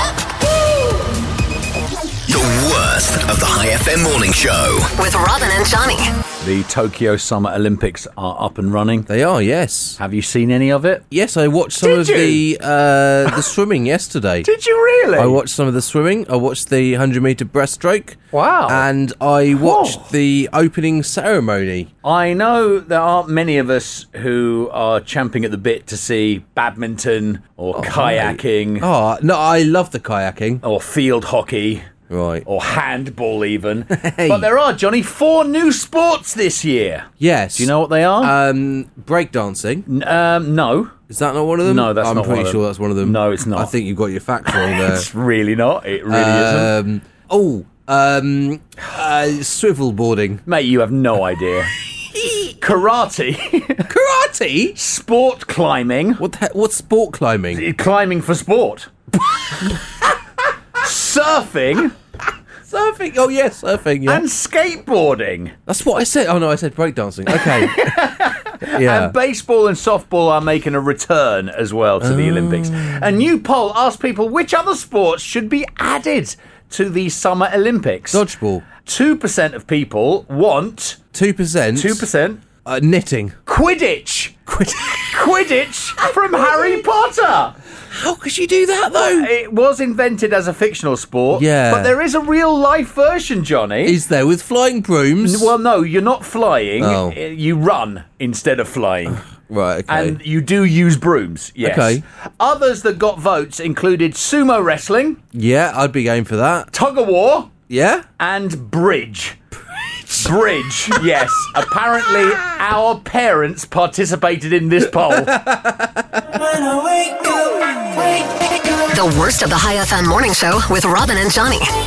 worst of the High FM morning show. With Robin and Johnny. the Tokyo Summer Olympics are up and running. They are, yes. Have you seen any of it? Yes, I watched some Did of you? the uh, the swimming yesterday. Did you really? I watched some of the swimming. I watched the 100 meter breaststroke. Wow. And I watched the opening ceremony. I know there aren't many of us who are champing at the bit to see badminton or kayaking Oh, no, I love the kayaking. or field hockey. Right. Or handball, even. But there are, Johnny, four new sports this year. Yes. Do you know what they are? Um, breakdancing. um, no. Is that not one of them? No, that's I'm not pretty one of sure them. that's one of them. No, it's not. I think you've got your facts wrong there. It's really not. It really isn't. um, Oh, um, uh, swivel boarding. Mate, you have no idea. Karate. Karate? Sport climbing. What the he- What's sport climbing? Climbing for sport. surfing. Surfing. Oh, yeah, surfing. Yeah. And skateboarding. That's what I said. Oh, no, I said breakdancing. Okay. yeah. And baseball and softball are making a return as well to the Olympics. A new poll asked people which other sports should be added to the Summer Olympics. Dodgeball. 2% of people want 2%. 2% Uh, knitting. Quidditch. Quidditch. Quidditch from Harry Potter. How could you do that, though? It was invented as a fictional sport. Yeah. But there is a real life version, Johnny. Is there with flying brooms? Well, no, you're not flying. Oh. Uh, You run instead of flying. Right, okay. And you do use brooms, yes. Okay. Others that got votes included sumo wrestling, yeah, I'd be game for that. tug of war, Yeah? and bridge. Bridge. Bridge, yes. Apparently, our parents participated in this poll. The worst of the High FM morning show with Robin and Johnny.